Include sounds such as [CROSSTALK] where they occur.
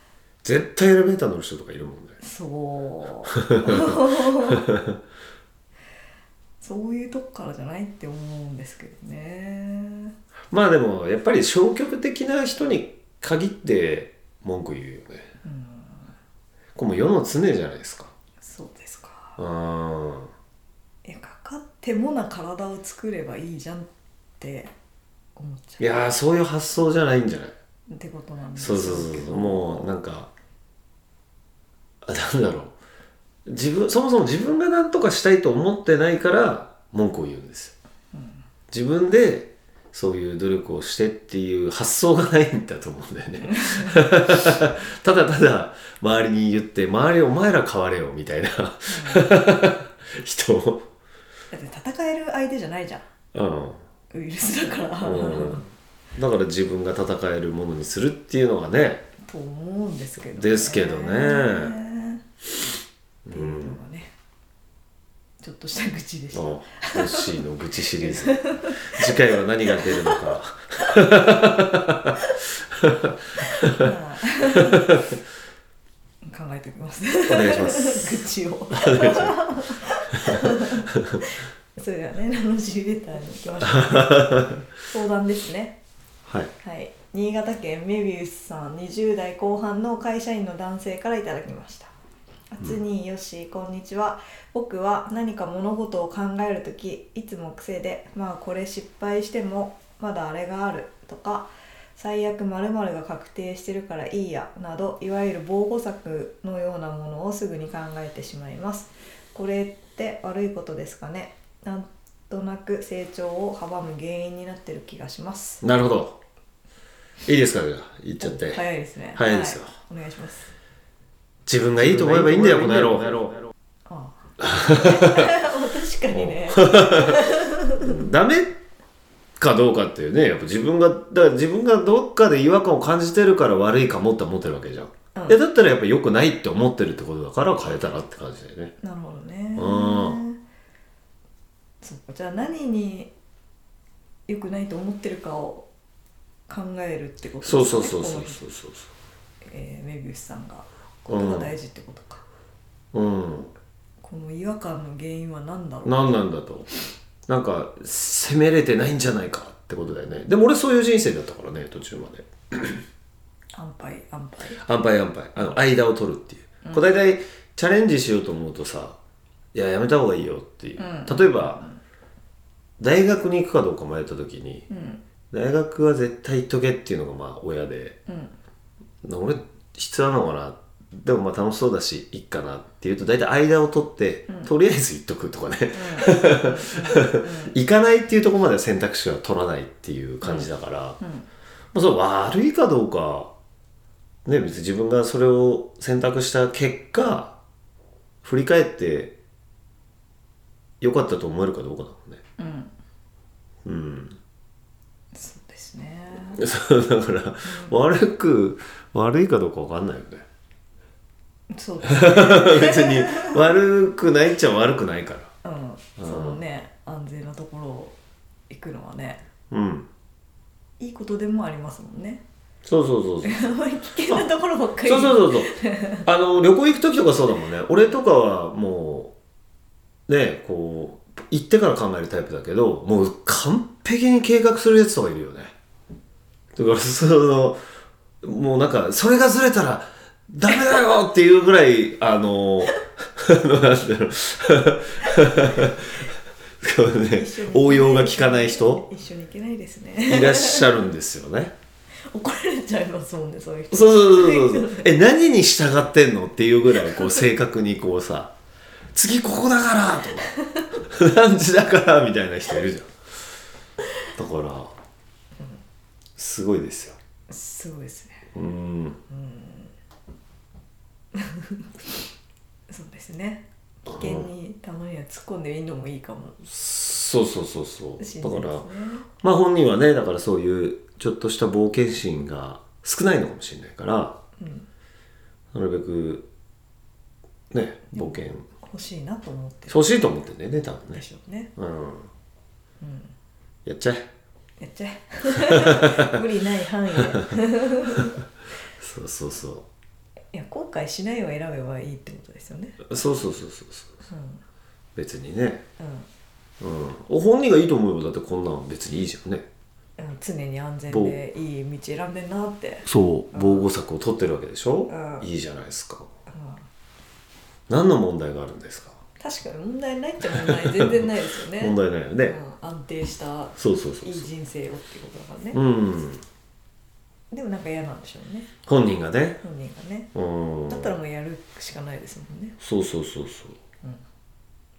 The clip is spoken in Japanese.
絶対エレベーター乗る人とかいるもんね [LAUGHS] そう [LAUGHS] そういうとこからじゃないって思うんですけどねまあでもやっぱり消極的な人に限って文句言うよねこれもう世の常じゃないですかそうですかうんいやかかってもな体を作ればいいじゃんって思っちゃういやーそういう発想じゃないんじゃないってことなんですそうそうそうそうもうなんかあなんだろう自分そもそも自分が何とかしたいと思ってないから文句を言うんですよ、自分でそういう努力をしてっていう発想がないんだと思うんだよねただただ周りに言って周りお前ら変われよみたいな人をだって戦える相手じゃないじゃんうんウイルスだから、うんだから自分が戦えるものにするっていうのがねと思うんですけどですけどねっていうのがね、ちょっとした愚痴でしたあ、ヨッシーの愚痴シリーズ。次回は何が出るのか。まあ考えておきますお願いします。愚痴をそれではねナノジレーターに行きましょ [LAUGHS] う相談ですねはい。はい新潟県メビウスさん20代後半の会社員の男性からいただきましたあつにーよっしーこんにちは僕は何か物事を考える時いつも癖でまあこれ失敗してもまだあれがあるとか最悪〇〇が確定してるからいいやなどいわゆる防護策のようなものをすぐに考えてしまいますこれって悪いことですかねなんとなく成長を阻む原因になってる気がしますなるほど。いいですか、じゃあ、言っちゃって。早いですね早いですよはいお願いします自分がいいと思えばいいんだよ、この野郎。あ [LAUGHS] あ確かにねダメかどうかっていうね、やっぱ自分が、だから自分がどっかで違和感を感じてるから悪いかもって思ってるわけじゃん。うんいやだったらやっぱ良くないって思ってるってことだから変えたらって感じだよね。なるほどねうんそっかじゃあ何に良くないと思ってるかを考えるってことですそねうそうそうそうこの人そうそうえーメビウスさんがことが大事ってことか、そううんこの違和感の原因は何だろう何なんだとなんか責めれてないんじゃないかってことだよねでも俺そういう人生だったからね途中まで安牌安牌安牌安牌あの間を取るっていう、これ大体チャレンジしようと思うとさいややめた方がいいよっていう、う例えば、大学に行くかどうか迷った時にうん大学は絶対行っとけっていうのがまあ親でうん俺必要なのかなでもまあ楽しそうだしいいかなっていうと大体間を取って、とりあえず行っとくとかね、 [LAUGHS] 行かないっていうところまでは選択肢は取らないっていう感じだから、んうんまあ、それは悪いかどうか、ね、別に自分がそれを選択した結果振り返って良かったと思えるかどうかだもんね。ううんん、そうですねそうだから悪く悪いかどうか分かんないよね [LAUGHS] そうですね別に悪くないっちゃ悪くないからうんそのね安全なところを行くのはねうんいいことでもありますもんね [LAUGHS] そうそうそうそうあんまり危険なところばっかりそうそうそうそうあの旅行行く時とかそうだもんね俺とかはもうねこう行ってから考えるタイプだけどもう完璧に計画するやつとかいるよねだからそのもうなんかそれがずれたらダメだよっていうぐらいあのあのなんだろう [LAUGHS] こうね一緒に行けない応用が利かない人一緒に行けないですいね [LAUGHS] らっしゃるんですよね怒られちゃいますもんねそういう人そうそうそうそうそう [LAUGHS] え何に従ってんのっていうぐらいこう正確にこうさ「次ここだから」とか「何時だから」みたいな人いるじゃんだからすごいですよそうですねうんそうですね危険にたまには突っ込んでみるのもいいかもそうそうそうそしうれだないかでらすねまあ本人はねだからそういうちょっとした冒険心が少ないのかもしれないから、うんなるべくね冒険欲しいなと思ってる欲しいと思ってんだよね多分でねしょうねうんやっちゃえやっちゃえ [LAUGHS] 無理ない範囲でそうそうそういや後悔しないを選べばいいってことですよねそうそうそうそうそう別にね、うん、うんうん、本人がいいと思えばだってこんなん別にいいじゃんねうん常に安全でいい道選んでんなって、そう防護策を取ってるわけでしょ、うんいいじゃないですかうん、何の問題があるんですか、確かに問題ないっちゃ問 [LAUGHS] 題全然ないですよね問題ないよね、うん、安定したそうそうそいういそ人生をっていうことだからね、ううんでもなんか嫌なんでしょうね本人がね本人がねうんだったらもうやるしかないですもんねそうそうそうそう